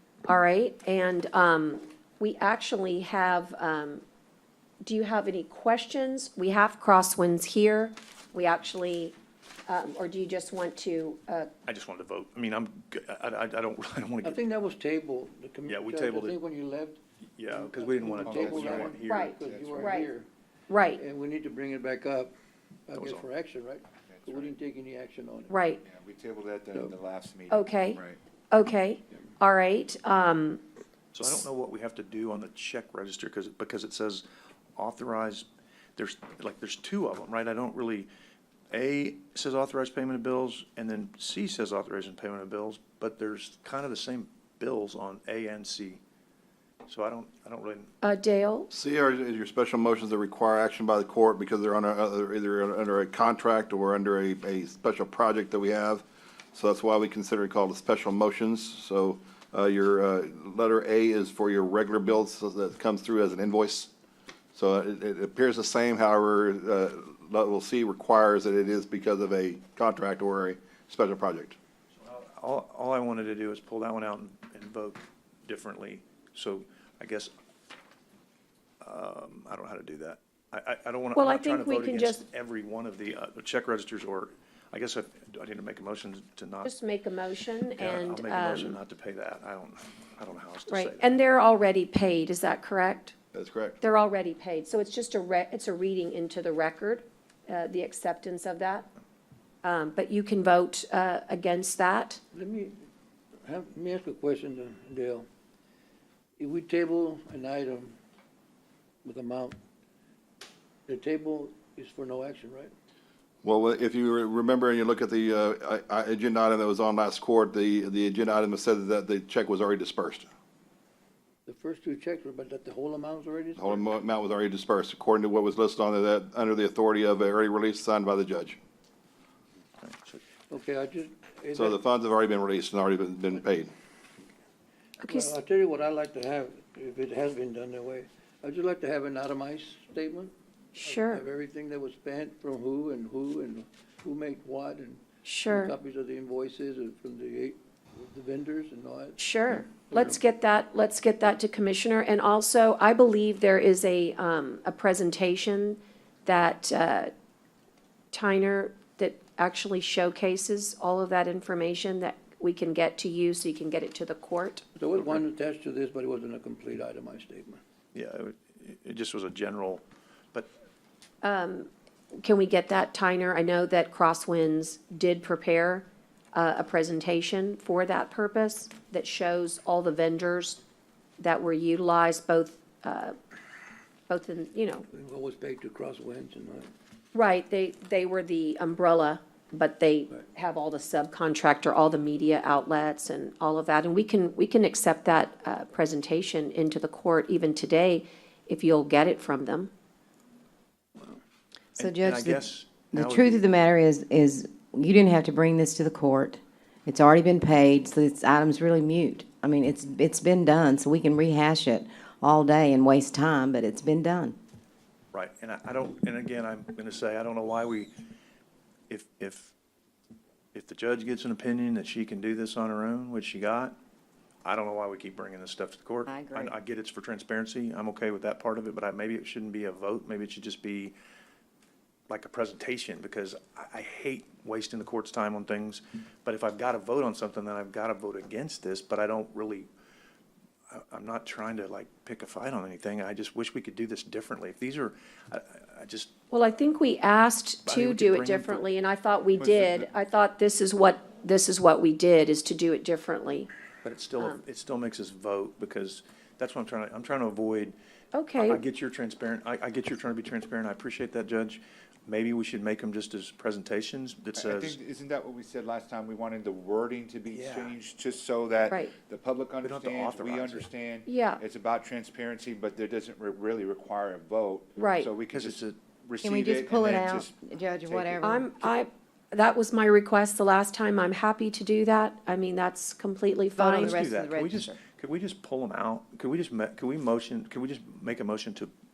all right, and um, we actually have, um, do you have any questions? We have crosswinds here, we actually, um, or do you just want to, uh, I just wanted to vote. I mean, I'm, g- I, I- I don't, I don't want I to get, think that was tabled. the commu- Yeah, we Judge, tabled it. I think when you left, yeah, because we didn't want to Oh, table that that's right. one here. Right. because you weren't right. here, right, and we need to bring it back up, I That was guess, all. for action, right? But we didn't take any action on it. right, Yeah, we tabled that then at the last meeting. Okay. Right. okay, all right, um, So I don't know what we have to do on the check register, because, because it says authorize, there's, like, there's two of them, right? I don't really, A says authorized payment of bills, and then C says authorization payment of bills, but there's kind of the same bills on A and C. So I don't, I don't really, uh, Dale? C are your special motions that require action by the court because they're under, uh, either under a contract or under a, a special project that we have. So that's why we consider it called a special motions. So, uh, your, uh, letter A is for your regular bills so that comes through as an invoice. So it, it appears the same, however, uh, level C requires that it is because of a contract or a special project. all, all I wanted to do is pull that one out and, and vote differently. So I guess, um, I don't know how to do that. I, I, I don't want to, I'm Well, I not trying to think we vote can against just- every one of the, uh, check registers, or, I guess I, do I need to make a motion to not. Just make a motion Yeah, I'll and, make a motion um, not to pay that. I don't, I don't know how else to say right, that. and they're already paid, is that correct? That's correct. They're already paid, so it's just a re, it's a reading into the record, uh, the acceptance of that. Um, but you can vote, uh, against that. Let me, have, let me ask a question, uh, Dale. If we table an item with amount, the table is for no action, right? Well, if you re- remember and you look at the uh, I- I- agenda item that was on last court, the, the agenda item said that the check was already dispersed. The first two checks were, but that the whole amount was already. The whole amo- amount was already dispersed according to what was listed on that, under the authority of an early release signed by the judge. Okay, I just. is So that- the funds have already been released and already been, been paid. Okay, Well, I'll tell you what I'd like to have, if it has been done that way, I'd just like to have an itemized statement sure, of everything that was spent from who and who and who made what and sure, copies of the invoices and from the, eight- the vendors and all that. sure. Let's get that, let's get that to Commissioner. And also, I believe there is a, um, a presentation that, uh, Tyner, that actually showcases all of that information that we can get to you, so you can get it to the court. There was one attached to this, but it wasn't a complete itemized statement. Yeah, it would- it, it just was a general, but Can we get that, Tyner? I know that Crosswinds did prepare uh, a presentation for that purpose that shows all the vendors that were utilized, both, uh, both in, you know, And What was paid to Crosswinds and all that. right, they, they were the umbrella, but they have all the subcontractor, all the media outlets and all of that. And we can, we can accept that uh, presentation into the court even today if you'll get it from them. So And- and I Judge, the, guess the now would truth be- of the matter is, is you didn't have to bring this to the court. It's already been paid, so this item's really mute. I mean, it's, it's been done, so we can rehash it all day and waste time, but it's been done. Right, and I, I don't, and again, I'm gonna say, I don't know why we, if, if, if the judge gets an opinion that she can do this on her own, which she got, I don't know why we keep bringing this stuff to the court. I agree. I get it's for transparency, I'm okay with that part of it, but I, maybe it shouldn't be a vote, maybe it should just be like a presentation, because I, I hate wasting the court's time on things, but if I've gotta vote on something, then I've gotta vote against this, but I don't really I- I'm not trying to like pick a fight on anything. I just wish we could do this differently. If these are, I- I, I just, Well, I think we asked I think to we could do it bring them for- differently, and I thought we Was it did. I thought this is what, this is what we did, is to do it differently. but it still, it still makes us vote because that's what I'm trying to, I'm trying to avoid. I- I Okay, get your transparent, I, I get you're trying to be transparent. I appreciate that, Judge. Maybe we should make them just as presentations that I- I says, think, isn't that what we said last time? We wanted the wording to be Yeah. changed just so that Right. the public don't have to understands, we authorize it. understand. Yeah. It's about transparency, but there doesn't re- really require a vote. Right. So we can 'Cause it's just a- receive Can it we and just pull it then out, just Judge, take it. whatever? I'm, I, that was my request the last time. I'm happy to do that. I mean, that's completely on fine. the do rest of that. the Can we just, register. could we just pull them out? Could we just, ma- could we motion, could we just make a motion to,